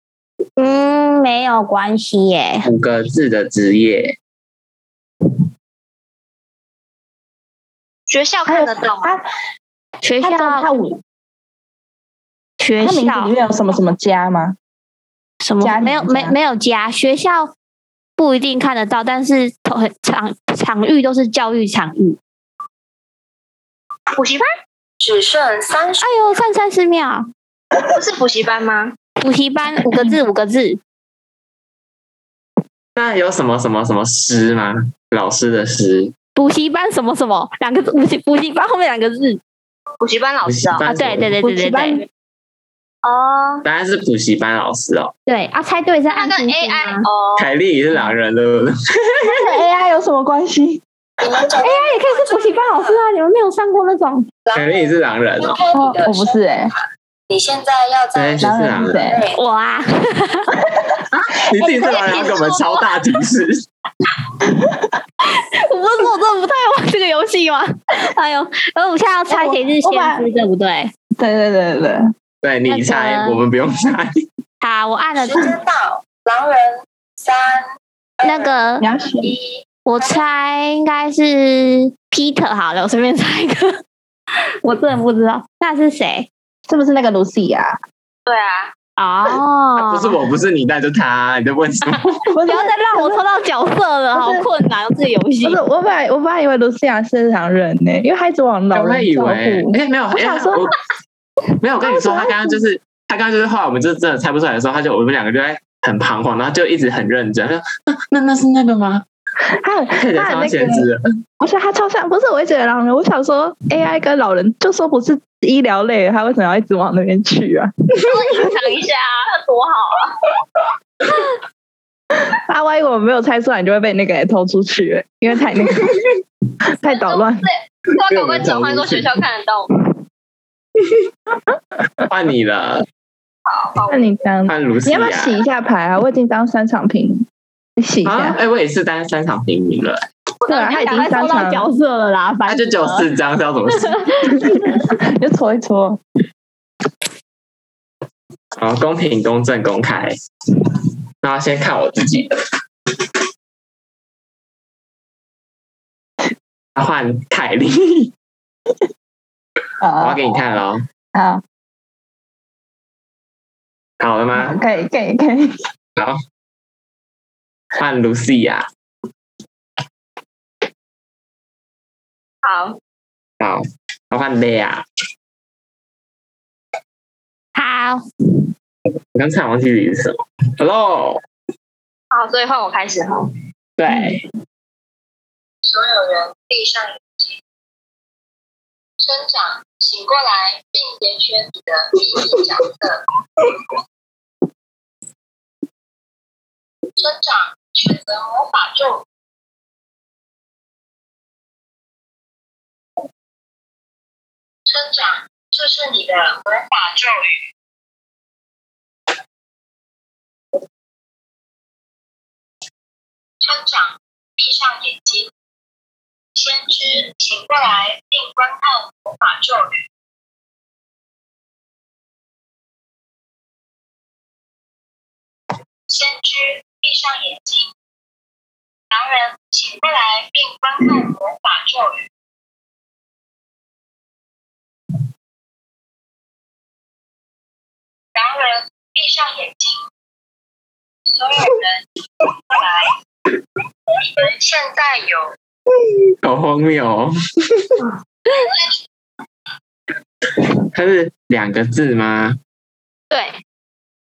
嗯，没有关系耶。五个字的职业，学校看得到吗？他学他校真的他五学他名字校里面有什么什么家吗？什么家庭没有家没没有家，学校不一定看得到，但是同场场域都是教育场域。补习班只剩三十哎呦，剩三十秒。不是补习班吗？补习班五个字，五个字，那有什么什么什么师吗？老师的师，补习班什么什么两个字，补习补习班后面两个字补习班老补习师哦。啊，班什么对对对补对习对班对哦，答案是补习班老师哦。对啊，猜对是那按啊跟星星吗 AI 哦，凯莉也是狼人，对不跟对？AI 有什么关系？你们找到那也可以是补习班老师啊，你们没有上过那种凯莉也是狼人拉哦，开哦，你的我不是哎、你现在要在对是狼人是欸谁？内我啊，你自己是狼人，要给我们超大提示。 我不是说我真的不太玩这个游戏吗？ 哎呦，而我们现在要猜谁是我我把先知，对不对？对对对对对，对你猜，我们不用猜。好，我按了时间到，狼人 三那个你，要选一，我猜应该是 Peter 好了，我随便猜一个，我真的不知道那是谁是不是那个 Lucy 啊？对啊，哦，不是我，不是你，那就他。你在问什么？不不要再让我抽到角色了，好不是困难哦这个游戏不。是，我本来我本来以为卢西亚是狼人呢、因为他一直往老我人以照为顾，。哎，没有，我想哎说 我没有。我跟你说，他刚刚就是他刚刚就是后来我们就真的猜不出来的时候，他就我们两个就在很彷徨，然后就一直很认真，他说啊那那是那个吗？他很太得他很上那先个，知了。而且他超像，不是我一直以为狼人，我想说 AI 跟老人就说不是医疗类的，他为什么要一直往那边去啊？欣赏一下，那多好啊！啊，万一我没有猜出来，你就会被那个偷出去、因为太那个 太捣乱。要赶快转换过学校看得到吗？换你了，那你这样，换卢西你要亚不要。洗一下牌啊？我已经当三场平，你洗一下。啊！哎，我也是单三场平民了，对啊，他已赶经快三抽到场，角色了啦，他反就正只有四张，这要怎么 洗？你就搓一搓。好，公平、公正、公开。那先看我自己的， 换凯莉，我要啊给你看哦喽。啊，好了吗？可以可以可以。换 Lucia。好，好，我换 Lea。好，我刚才忘记你是什么。Hello，好，所以换我开始哈。对，所有人闭上眼睛，村长醒过来，并点选你的秘密角色。村长选择魔法咒，村长，这是你的魔法咒语。村长闭上眼睛，先知醒过来并观看魔法咒语。先知闭上眼睛，狼人醒过来并观看魔法咒语。狼人闭上眼睛，所有人醒过来。你们现在有好荒谬哦。它是两个字吗？对，